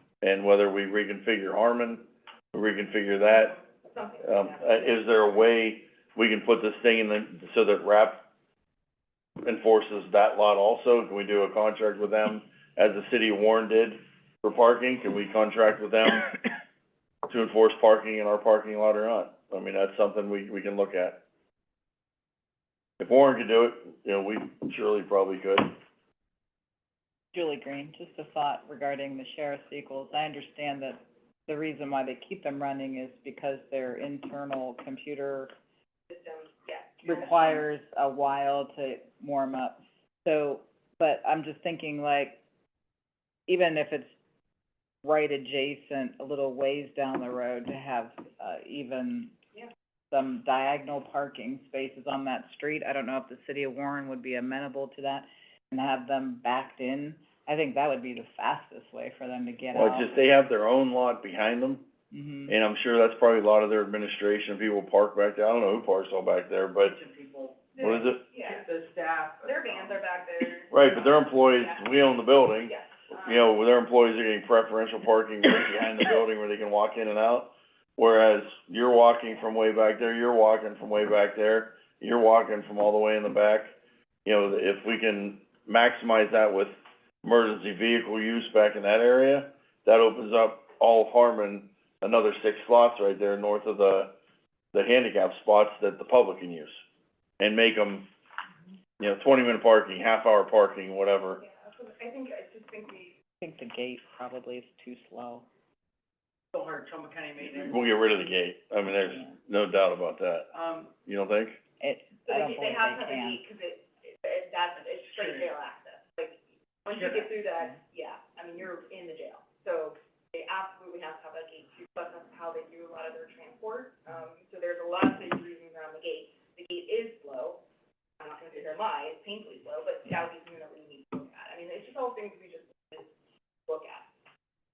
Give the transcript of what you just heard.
And whether we reconfigure Harmon, reconfigure that, um, uh, is there a way we can put this thing in the, so that RAP enforces that lot also? Can we do a contract with them, as the city of Warren did for parking? Can we contract with them to enforce parking in our parking lot or not? I mean, that's something we, we can look at. If Warren could do it, you know, we surely probably could. Julie Green, just a thought regarding the sheriff's equals. I understand that the reason why they keep them running is because their internal computer requires a while to warm up. So, but I'm just thinking like, even if it's right adjacent, a little ways down the road to have, uh, even some diagonal parking spaces on that street. I don't know if the city of Warren would be amenable to that and have them backed in. I think that would be the fastest way for them to get out. Well, just, they have their own lot behind them, Mhm. and I'm sure that's probably a lot of their administration, people park back there, I don't know who parks all back there, but what is it? Yeah. The staff. Their vans are back there. Right, but their employees, we own the building, Yes. you know, their employees are getting preferential parking right behind the building where they can walk in and out. Whereas you're walking from way back there, you're walking from way back there, you're walking from all the way in the back. You know, if we can maximize that with emergency vehicle use back in that area, that opens up all of Harmon, another six slots right there north of the, the handicap spots that the public can use. And make them, you know, twenty minute parking, half hour parking, whatever. Um, Yeah, that's what- I think, I just think we. I think the gate probably is too slow. So hard, Trumbull County maintenance. We'll get rid of the gate, I mean, there's Yeah. no doubt about that, Um, you don't think? It, So I they, don't ca- believe they have to have a can. gate, 'cause it, it, it- that's, it's straight Sure. jail access, like, once you get through that, yeah, I mean, you're in the jail. So they absolutely have to have a gate, too, but that's how they do a lot of their transport, um, so there's a lot of cities reasons around the gate. The gate is slow, I'm not gonna say they're lying, it's painfully slow, but that would be something that we need to look at. I mean, it's just all things we just look at.